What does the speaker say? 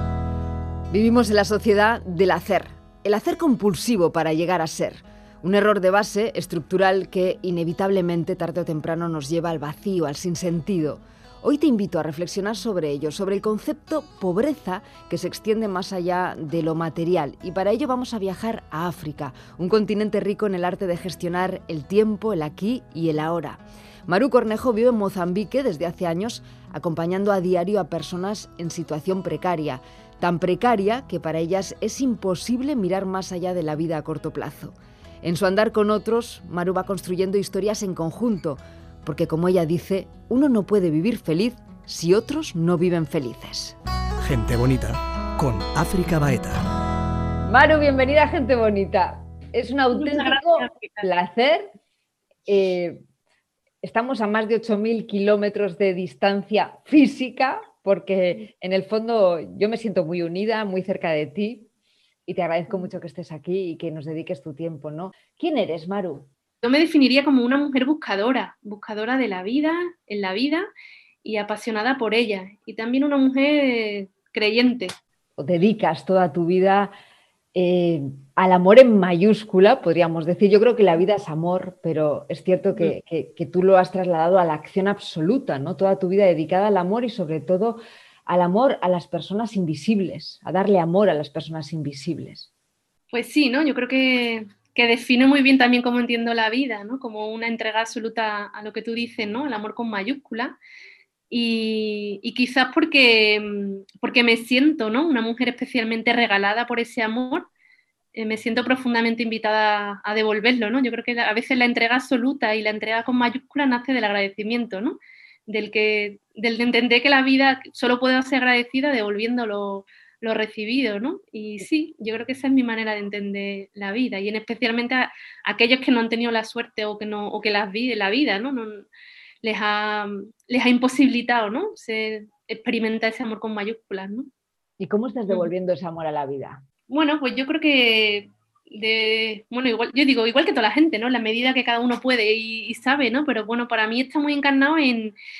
Vivimos en la sociedad del hacer, el hacer compulsivo para llegar a ser. Un error de base estructural que inevitablemente tarde o temprano nos lleva al vacío, al sinsentido. Hoy te invito a reflexionar sobre ello, sobre el concepto pobreza que se extiende más allá de lo material. Y para ello vamos a viajar a África, un continente rico en el arte de gestionar el tiempo, el aquí y el ahora. Maru Cornejo vive en Mozambique desde hace años, acompañando a diario a personas en situación precaria, tan precaria que para ellas es imposible mirar más allá de la vida a corto plazo. En su andar con otros, Maru va construyendo historias en conjunto, porque como ella dice, uno no puede vivir feliz si otros no viven felices. Gente bonita con África Baeta. Maru, bienvenida a Gente Bonita. Es un auténtico placer. Eh, estamos a más de 8.000 kilómetros de distancia física, porque en el fondo yo me siento muy unida, muy cerca de ti, y te agradezco mucho que estés aquí y que nos dediques tu tiempo, ¿no? ¿Quién eres, Maru? Yo me definiría como una mujer buscadora, buscadora de la vida, en la vida y apasionada por ella. Y también una mujer creyente. O dedicas toda tu vida eh, al amor en mayúscula, podríamos decir. Yo creo que la vida es amor, pero es cierto que, mm. que, tú lo has trasladado a la acción absoluta, ¿no? Toda tu vida dedicada al amor y sobre todo al amor a las personas invisibles, a darle amor a las personas invisibles. Pues sí, ¿no? Yo creo que, define muy bien también cómo entiendo la vida, ¿no? Como una entrega absoluta a lo que tú dices, ¿no? El amor con mayúscula. Y, quizás porque, porque me siento, ¿no? Una mujer especialmente regalada por ese amor, eh, me siento profundamente invitada a devolverlo, ¿no? Yo creo que a veces la entrega absoluta y la entrega con mayúscula nace del agradecimiento, ¿no? del, que, del de entender que la vida solo puede ser agradecida devolviendo lo, recibido, ¿no? Y sí, yo creo que esa es mi manera de entender la vida, y en especialmente a, aquellos que no han tenido la suerte o que, no, o que las vi, la vida, ¿no? Les, ha, les ha imposibilitado, ¿no? Se experimenta ese amor con mayúsculas, ¿no? ¿Y cómo estás devolviendo ese amor a la vida? Bueno, pues yo creo que de, bueno, igual, yo digo, igual que toda la gente, ¿no? La medida que cada uno puede y, sabe, ¿no? Pero bueno, para mí está muy encarnado en,